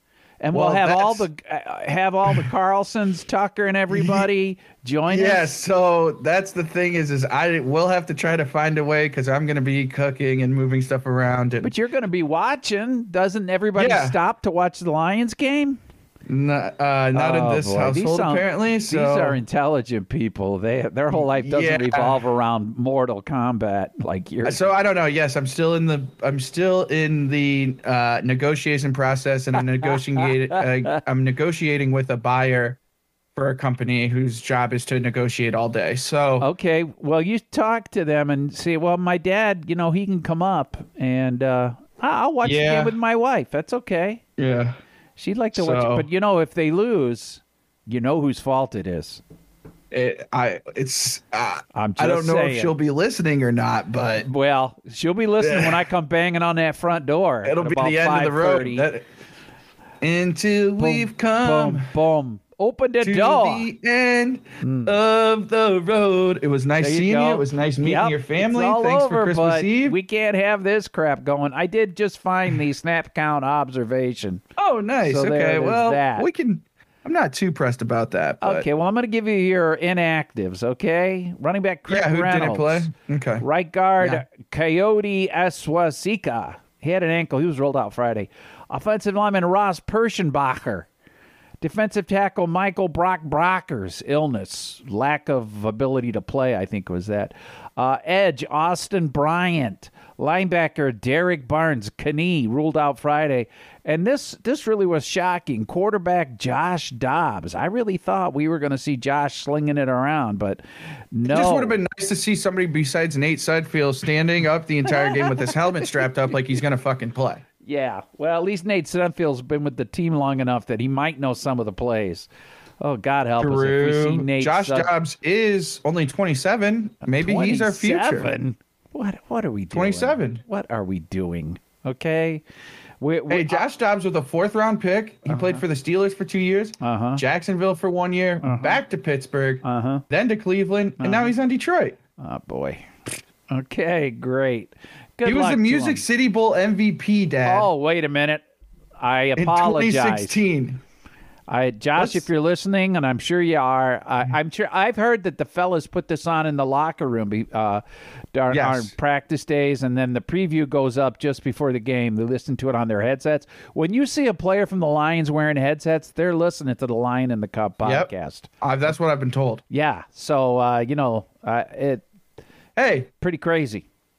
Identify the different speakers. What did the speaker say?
Speaker 1: and we'll,
Speaker 2: Well,
Speaker 1: have all the
Speaker 2: that's-
Speaker 1: uh, have all the Carlsons, Tucker, and everybody join
Speaker 2: Yeah,
Speaker 1: us.
Speaker 2: so that's the thing is, is I will have to try to find a way because I'm gonna be cooking and moving stuff around. And
Speaker 1: But you're going to be watching. Doesn't everybody
Speaker 2: Yeah.
Speaker 1: stop to watch the Lions game?
Speaker 2: n- uh, not
Speaker 1: Oh,
Speaker 2: in this
Speaker 1: boy. These
Speaker 2: household
Speaker 1: sound-
Speaker 2: apparently. So
Speaker 1: These are intelligent people. They their whole life doesn't
Speaker 2: Yeah.
Speaker 1: revolve around Mortal Kombat like yours.
Speaker 2: So I don't know. Yes, I'm still in the I'm still in the uh, negotiation process, and I'm negotiating. uh, I'm negotiating with a buyer for a company whose job is to negotiate all day. So
Speaker 1: okay, well you talk to them and say, well, my dad, you know, he can come up and uh, I- I'll watch the
Speaker 2: Yeah.
Speaker 1: game with my wife. That's okay.
Speaker 2: yeah,
Speaker 1: She'd like to watch,
Speaker 2: So-
Speaker 1: it. but you know, if they lose, you know whose fault it is.
Speaker 2: it, I it's uh,
Speaker 1: I'm
Speaker 2: I don't
Speaker 1: just
Speaker 2: know
Speaker 1: saying.
Speaker 2: if she'll be listening or not, but
Speaker 1: Well, she'll be listening when I come banging on that front door.
Speaker 2: it'll
Speaker 1: at
Speaker 2: be
Speaker 1: about
Speaker 2: the end of the road.
Speaker 1: 5:30.
Speaker 2: That- until we've come
Speaker 1: boom, boom. Open the
Speaker 2: to
Speaker 1: door.
Speaker 2: the end of the road. It was nice
Speaker 1: Hmm. There you
Speaker 2: seeing you.
Speaker 1: go.
Speaker 2: It was nice meeting
Speaker 1: Yep,
Speaker 2: your
Speaker 1: it's
Speaker 2: family.
Speaker 1: all
Speaker 2: Thanks
Speaker 1: over,
Speaker 2: for Christmas
Speaker 1: but
Speaker 2: Eve.
Speaker 1: We can't have this crap going. I did just find the snap count observation.
Speaker 2: Oh, nice.
Speaker 1: So there it
Speaker 2: okay.
Speaker 1: is,
Speaker 2: Well,
Speaker 1: that.
Speaker 2: we can. I'm not too pressed about that. But
Speaker 1: Okay, well, I'm going to give you your inactives, okay? Running back Craig
Speaker 2: Yeah. Who
Speaker 1: Reynolds.
Speaker 2: didn't play? Okay.
Speaker 1: Right guard
Speaker 2: Yeah.
Speaker 1: Coyote Aswasika. He had an ankle. He was rolled out Friday. Offensive lineman Ross Perschenbacher. Defensive tackle Michael Brock Brockers. Illness. Lack of ability to play, I think was that. Uh, edge Austin Bryant. Linebacker Derek Barnes. Kanee ruled out Friday. And this this really was shocking. Quarterback Josh Dobbs. I really thought we were going to see Josh slinging it around, but no.
Speaker 2: It just would have been nice to see somebody besides Nate Sudfield standing up the entire game with his helmet strapped up like he's gonna fucking play.
Speaker 1: Yeah. Well, at least Nate Sunfield's been with the team long enough that he might know some of the plays. Oh, God help us if we see
Speaker 2: True.
Speaker 1: Nate.
Speaker 2: Josh
Speaker 1: Sud-
Speaker 2: Dobbs is only 27. Maybe he's our future.
Speaker 1: 27? What What are we doing?
Speaker 2: 27.
Speaker 1: What are we doing? Okay. We, we,
Speaker 2: Hey, Josh Dobbs with a fourth round pick. He played for the Steelers for two years,
Speaker 1: Uh-huh.
Speaker 2: Jacksonville for one year, back to Pittsburgh,
Speaker 1: Uh-huh.
Speaker 2: then to Cleveland, and now he's on Detroit.
Speaker 1: oh, boy. Okay, great. Good
Speaker 2: he was
Speaker 1: luck
Speaker 2: the
Speaker 1: to
Speaker 2: Music
Speaker 1: him.
Speaker 2: City Bowl MVP, Dad.
Speaker 1: Oh, wait a minute. I
Speaker 2: in
Speaker 1: apologize.
Speaker 2: 2016.
Speaker 1: I, Josh,
Speaker 2: Let's- Mm-hmm.
Speaker 1: if you're listening, and I'm sure you are, I, I'm sure I've heard that the fellas put this on in the locker room be- uh, during
Speaker 2: Yes.
Speaker 1: our practice days, and then the preview goes up just before the game. They listen to it on their headsets. When you see a player from the Lions wearing headsets, they're listening to the Lion in the Cup
Speaker 2: Yep.
Speaker 1: podcast.
Speaker 2: Uh, that's what I've been told.
Speaker 1: Yeah, so uh, you know, uh, it
Speaker 2: Hey,
Speaker 1: pretty crazy.